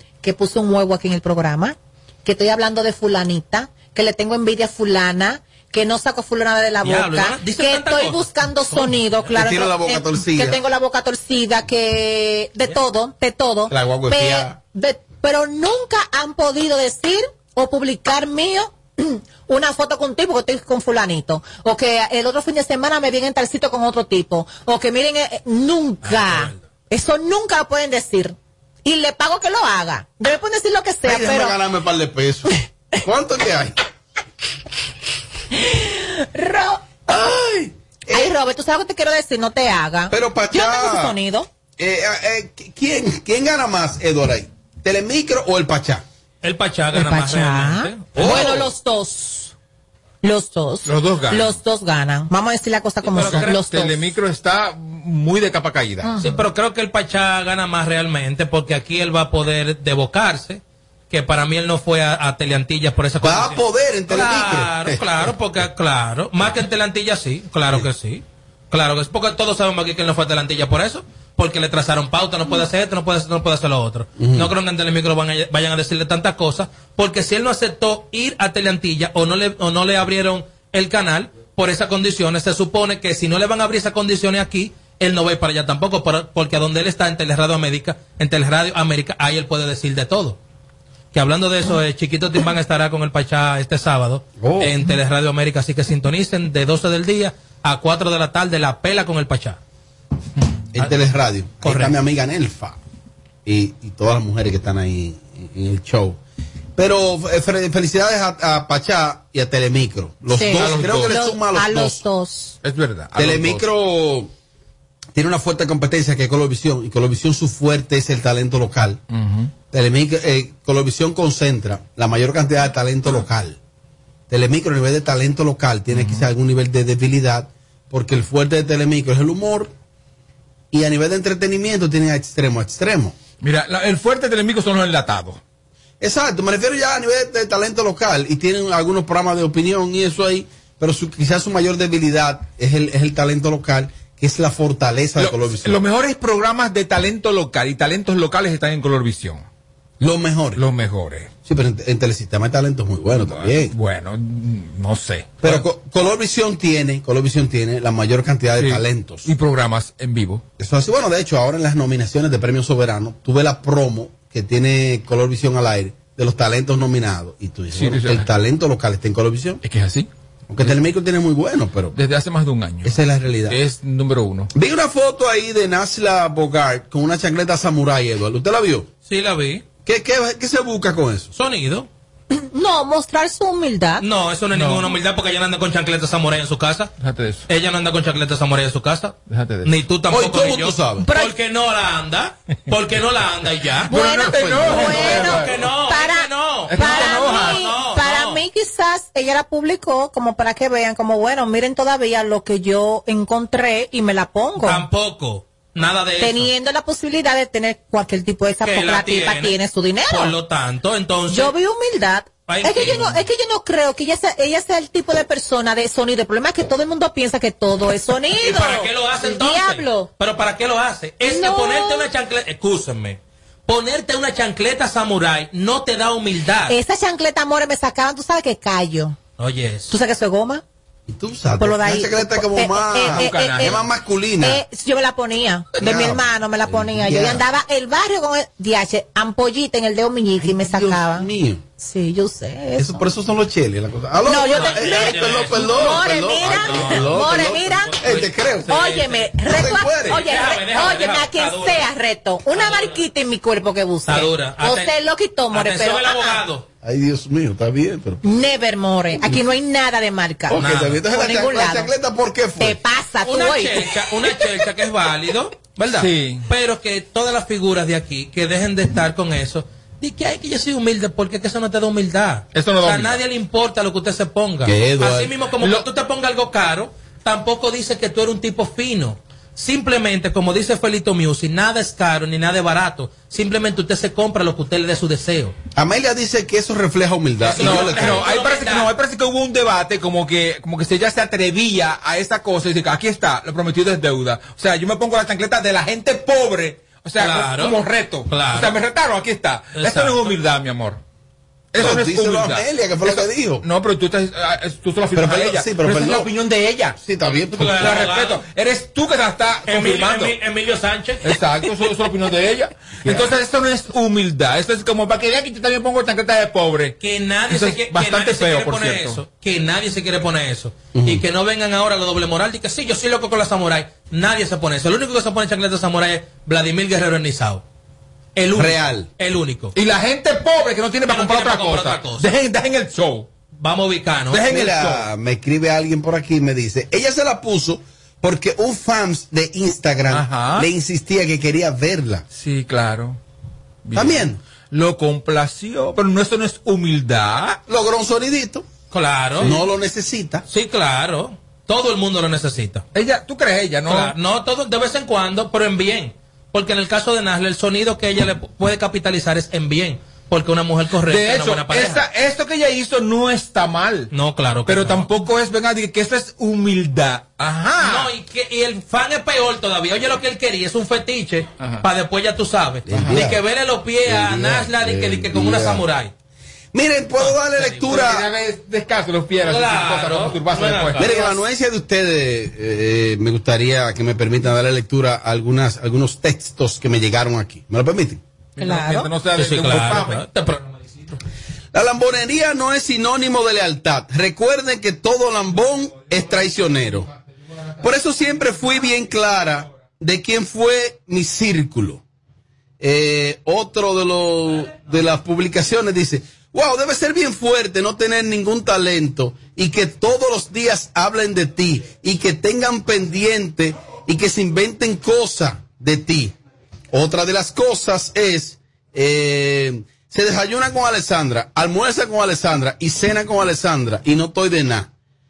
que puse un huevo aquí en el programa, que estoy hablando de fulanita, que le tengo envidia a fulana, que no saco a fulana de la Diablo, boca, hermana, que dice estoy tantas cosas. buscando sonido, Que claro. tiene la no, boca eh, torcida. Que tengo la boca torcida, que de todo, de todo. La guagua Pe- fiada. de- pero nunca han podido decir o publicar mío una foto con un tipo que estoy con fulanito o que el otro fin de semana me vienen tal sitio con otro tipo o que miren eh, eh, nunca eso nunca lo pueden decir y le pago que lo haga debe pueden decir lo que sea Ay, déjame pero ganarme un par de pesos. ¿Cuánto que hay? Ro- ay Robert tú sabes lo que te quiero decir no te haga eh. Pero para yo no tengo ese sonido Eh, eh, eh, ¿quién, ¿Quién gana más, Eduardo? ahí? ¿Telemicro o el Pachá? El Pachá gana más realmente. bueno los dos los dos Los dos ganan. los dos ganan vamos a decir la cosa como Pero son creo los que dos el micro está muy de capa caída. Ah. Sí, pero creo que el Pachá gana más realmente porque aquí él va a poder devocarse. Que para mí él no fue a, a Teleantillas por esa cosa. Va a poder en Telemicro. Claro, claro, porque, claro. Más que en Teleantillas sí, claro que sí. Claro que sí, porque todos sabemos aquí que él no fue a Teleantillas por eso. Porque le trazaron pauta, no puede hacer esto, no puede hacer, no puede hacer lo otro. No creo que en Telemicro van a- vayan a decirle tantas cosas. Porque si él no aceptó ir a Teleantilla o no le, o no le abrieron el canal por esas condiciones, se supone que si no le van a abrir esas condiciones aquí, él no va a ir para allá tampoco. por- porque a donde él está, en Teleradio América, en Teleradio América, ahí él puede decir de todo que hablando de eso, eh, Chiquito Timbán estará con el Pachá este sábado Oh. en Teleradio América, así que sintonicen de 12 del día a 4 de la tarde la pela con el Pachá. En Teleradio. Ahí Está mi amiga Nelfa. Y, y todas las mujeres que están ahí en- en el show. Pero eh, fe- felicidades a, a Pachá y a Telemicro. Los Sí. dos, creo que le suma a los, a dos. los dos Es verdad. a los Telemicro tiene una fuerte competencia que es Colovisión. Y Colovisión su fuerte es el talento local. dos. Ujú. Telemicro, eh, Colovisión concentra la mayor cantidad de talento local. Telemicro, a nivel de talento local, tiene quizá algún nivel de debilidad, porque el fuerte de Telemicro es el humor. Y a nivel de entretenimiento tienen a extremo a extremo. Mira, la- el fuerte de Telemicro son los enlatados. Exacto, me refiero ya a nivel de talento local. Y tienen algunos programas de opinión y eso ahí. Pero su- quizás su mayor debilidad es el, es el talento local, que es la fortaleza de Colovisión. Los mejores programas de talento local y talentos locales están en Colorvisión. Los mejores. Los mejores. Sí, pero en, en Telesistema hay talentos muy buenos también. Bueno, mm, no sé. Pero Co- Colorvisión tiene, Colorvisión tiene la mayor cantidad de Sí. talentos. Y programas en vivo. Eso es así. Bueno, de hecho, ahora en las nominaciones de Premio Soberano, tuve la promo que tiene Colorvisión al aire de los talentos nominados. Y tú dices, Sí, bueno, sí, sí. el talento local está en Colorvisión. Es que es así. Aunque Telemédico tiene muy bueno, pero Desde hace más de un año. esa es la realidad. Es número uno. Vi una foto ahí de Nasla Bogart con una chancleta samurai, Eduardo. ¿Usted la vio? Sí, la vi. ¿Qué, qué, qué se busca con eso? Sonido. No, mostrar su humildad. No, eso no es ninguna humildad porque ella no anda con chancleta samurai en su casa. Déjate de eso. Ella no anda con chancleta samurai en su casa. Déjate de eso. Ni tú tampoco. Oye, ¿cómo ni yo. tú sabes? Porque no la anda. Porque no la anda y ya. Bueno, no, pues, bueno, no, que no, para- que no. Para No, mí, no, para no. mí quizás ella la publicó como para que vean, como bueno, miren todavía lo que yo encontré y me la pongo. Tampoco. Nada de eso. Teniendo la posibilidad de tener cualquier tipo de esa Que porque la tipa tiene su Por dinero. lo tanto, entonces. Yo vi humildad. Ay, Es que, sí. yo no, es que yo no creo que ella sea, ella sea el tipo de persona de sonido. El problema es que todo el mundo piensa que todo es sonido. ¿Y para qué lo hace El entonces? Diablo. Pero ¿para qué lo hace? Es que No. ponerte una chancleta, escúsenme, ponerte una chancleta samurai no te da humildad. Esa chancleta, amores, me sacaban, tú sabes que callo. Oye, ¿Tú sabes que soy goma? Tú sabes. Por lo de una ahí. chancleta como Eh, más, eh, eh, eh, es más eh, masculina. eh, yo me la ponía, de mi Ya. hermano me la ponía. Yo Ya. andaba el barrio con el DH, ampollita en el dedo meñique y me sacaba. Mío. Sí, yo sé. Eso, por eso son los cheles. La cosa. Aló, No, yo eh, te- eh, perdón, perdón, More, perdón. Ay, mira, perdón, More, perdón. mira, Este, creo. Óyeme, reto puedes. a, oye, Déjame, re- déjame, óyeme, a quien está dura. sea reto. Una barquita en mi cuerpo que busque. Está dura. José Aten- lo quitó, more, atención pero al ah, abogado. Ay, Dios mío, está bien, pero. never more. Aquí no hay nada de marca. Ok, está bien. Entonces, Por la ningún chac- la lado. chancleta, ¿por qué fue? Te pasa tú una hoy. chelcha, una chelcha que es válido, ¿verdad? Sí. Pero que todas las figuras de aquí que dejen de estar con eso. Di que ay, que yo soy humilde, porque es que eso no te da humildad. Eso no da O sea, humildad. A nadie le importa lo que usted se ponga. ¿Qué, Eduardo? Así mismo, como Lo- que tú te pongas algo caro, tampoco dice que tú eres un tipo fino. Simplemente, como dice Felito Music, nada es caro ni nada es barato. Simplemente usted se compra lo que usted le dé su deseo. Amelia dice que eso refleja humildad. No, no, ahí parece que no, ahí parece que hubo un debate como que, como que si ella se atrevía a esa cosa y dice, aquí está, lo prometido es deuda. O sea, yo me pongo la chancleta de la gente pobre, o sea, Claro. como reto. Claro. O sea, me retaron, aquí está. Eso no Exacto. es humildad, mi amor. Eso no, No, es díselo a humildad. Amelia, que fue lo Eso- que dijo. No, pero tú, estás, ah, es- tú se lo afirmas Pero, a pero- ella. sí, pero esa es la perdón. opinión de ella. Sí, está bien. La Claro, respeto. Eres tú que la está confirmando. Emilio Sánchez. Exacto, eso eso es la opinión de ella. Entonces, esto no es humildad. Esto es como para que vea que yo también pongo chancleta de pobre. que nadie Eso se es que- que bastante nadie se feo, quiere por poner cierto. eso, que nadie se quiere poner eso y que no vengan ahora los doble moral y que sí yo soy loco con la samurai nadie se pone eso el único que se pone chancleta samurai es Vladimir Guerrero en Nizao el único, Real. el único Y la gente pobre que no tiene para comprar, tiene otra, para comprar otra cosa. cosa. Dejen, dejen el show. vamos a ubicarnos Dejen el Mira, me escribe alguien por aquí y me dice, ella se la puso porque un fans de Instagram Ajá. le insistía que quería verla. Sí, claro. Bien. También. Lo complació, pero no, eso no es humildad. Logró un sonidito. claro No lo necesita. sí claro todo el mundo lo necesita Ella, ¿tú crees ella? No. Claro, no todo de vez en cuando pero en bien porque en el caso de Nasle el sonido que ella le pu- puede capitalizar es en bien porque una mujer correcta De es una hecho, buena pareja Mm. esta- esto que ella hizo no está mal. no claro que Pero no. tampoco es, venga, di- que eso es humildad. Ajá. No, y, que, y el fan es peor todavía. Oye, lo que él quería es un fetiche para después ya tú sabes. Ni que verle los pies a Nasla ni que, ni que con una samurái. Miren, puedo darle Ah, Pero lectura. quería ver Descalzo los pies, así, Claro. sin cosa, para masturbarse Bueno, después. Miren, en la anuencia de ustedes, eh, me gustaría que me permitan darle lectura a algunas, algunos textos que me llegaron aquí. ¿Me lo permiten? Mientras no sea de- Sí, sí, de un claro, bofame. claro. Este pro- La lambonería no es sinónimo de lealtad. Recuerden que todo lambón es traicionero. Por eso siempre fui bien clara de quién fue mi círculo. Eh, otro de, los de las publicaciones dice, wow, debe ser bien fuerte no tener ningún talento y que todos los días hablen de ti y que tengan pendiente y que se inventen cosas de ti. Otra de las cosas es, eh, se desayuna con Alessandra, almuerza con Alessandra y cena con Alessandra y no estoy de nada.